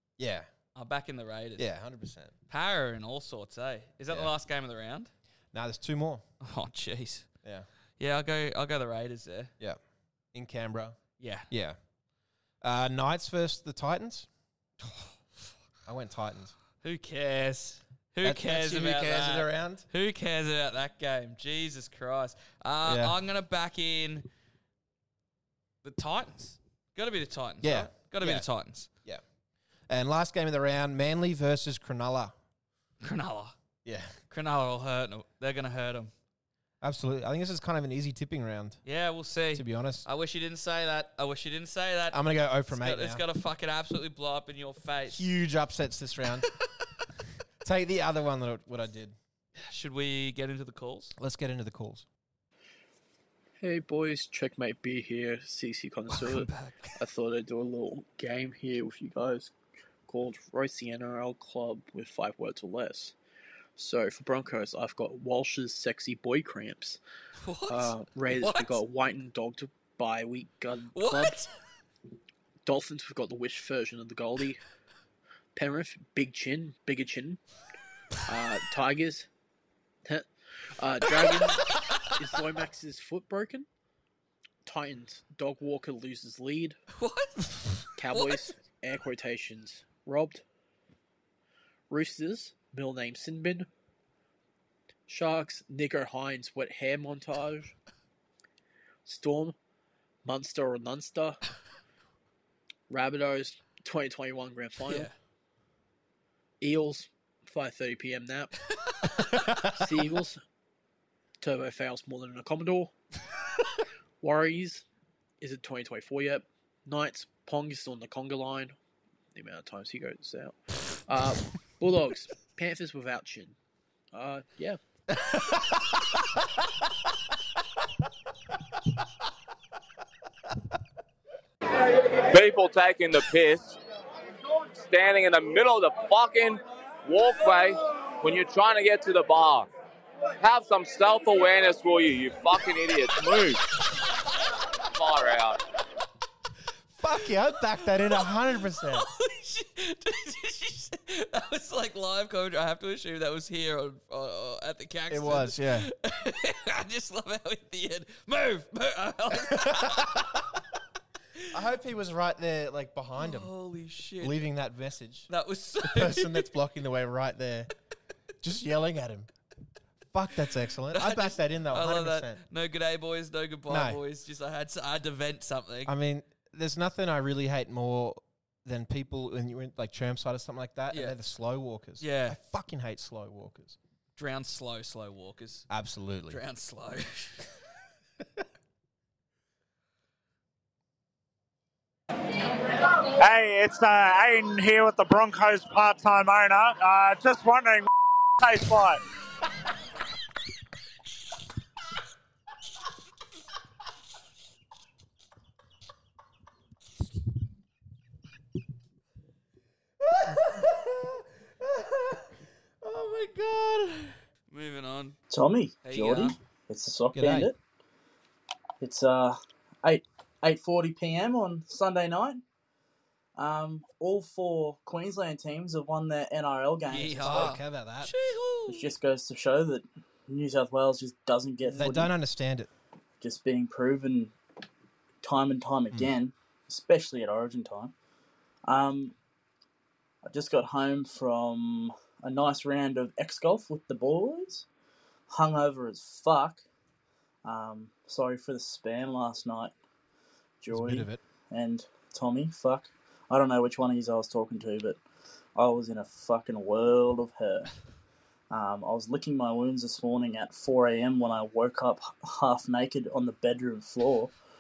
Yeah. Are back in the Raiders. Yeah, 100%. Power and all sorts, eh? Is that the Yeah. last game of the round? Now there's two more. Oh, jeez. Yeah. Yeah, I'll go. I'll go the Raiders there. Yeah. In Canberra. Yeah. Yeah. Uh, Knights versus the Titans. I went Titans. Who cares? Who That's- that's cares about who cares that? around? Who cares about that game? Jesus Christ! Uh, Yeah. I'm gonna back in the Titans. Got to be the Titans. Yeah. right? Got to Yeah. be the Titans. Yeah. And last game of the round, Manly versus Cronulla. Cronulla. Yeah. Cronulla will hurt. 'em. They're gonna hurt them. Absolutely. I think this is kind of an easy tipping round, Yeah, we'll see. to be honest. I wish you didn't say that. I wish you didn't say that. I'm going to go 0 from It's 8 got- it's now. gonna fucking absolutely blow up in your face. Huge upsets this round. Take the other one that I- what I did. Should we get into the calls? Let's get into the calls. Hey boys, Checkmate Beer here, CC Consort. I thought I'd do a little game here with you guys called Roast the NRL Club with five words or less. So for Broncos, I've got Walsh's Sexy Boy Cramps. What? Uh, Raiders, What? we've got White and Dog to Bye Week Gun Club. what? Dolphins, we've got the Wish version of the Goldie. Penrith, Big Chin, Bigger Chin. Uh, Tigers, uh, Dragons, is Lomax's foot broken? Titans, Dog Walker loses lead. What? Cowboys, air quotations, robbed. Roosters, middle name Sinbin. Sharks, Nico Hines, wet hair montage. Storm, Munster or Nunster. Rabbitohs, 2021 grand final. Yeah. Eels, 5.30 p.m. nap. Seagulls, Turbo fails more than a Commodore. Worries, is it 2024 yet? Knights, Pong is still on the conga line. The amount of times he goes out. Uh, Bulldogs, Panthers without chin. Uh, yeah. people taking the piss, standing in the middle of the fucking walkway when you're trying to get to the bar. Have some self awareness for you, you fucking idiots. Move. Far out. Fuck yeah, I back that in hundred percent. Holy shit. that was like live coverage. I have to assume that was here on, uh, at the Caxton. It was, yeah. I just love how at the end, move, move. I hope he was right there, like behind him, Holy shit. leaving that message. that was so. Person that's blocking the way right there, just yelling at him. Fuck, that's excellent. I back that in though, I hundred love percent. that. No good day, boys. No goodbye, No. boys. Just I had to, I had to vent something. I mean, there's nothing I really hate more than people when you're in like Chermside or something like that, Yeah. and they're the slow walkers. Yeah. I fucking hate slow walkers. Drown slow, slow walkers. Absolutely. Drown slow. Hey, it's uh, Aiden here with the Broncos part-time owner. Uh, just wondering, what tastes like. oh my god. Moving on. Tommy, Hey, Geordie, uh, it's the Sock G'day. Bandit. It's uh eight eight forty p.m. on Sunday night. Um, all four Queensland teams have won their NRL games. Yeehaw. Oh, care about that. Which just goes to show that New South Wales just doesn't get They footy, don't understand it. just being proven time and time Hmm. again, especially at Origin time. Um, I just got home from a nice round of X golf with the boys. Hungover as fuck. Um, sorry for the spam last night, It's a bit Geordie of it. and Tommy. Fuck. I don't know which one of you I was talking to, but I was in a fucking world of hurt. Um, I was licking my wounds this morning at 4 a.m. when I woke up h- half naked on the bedroom floor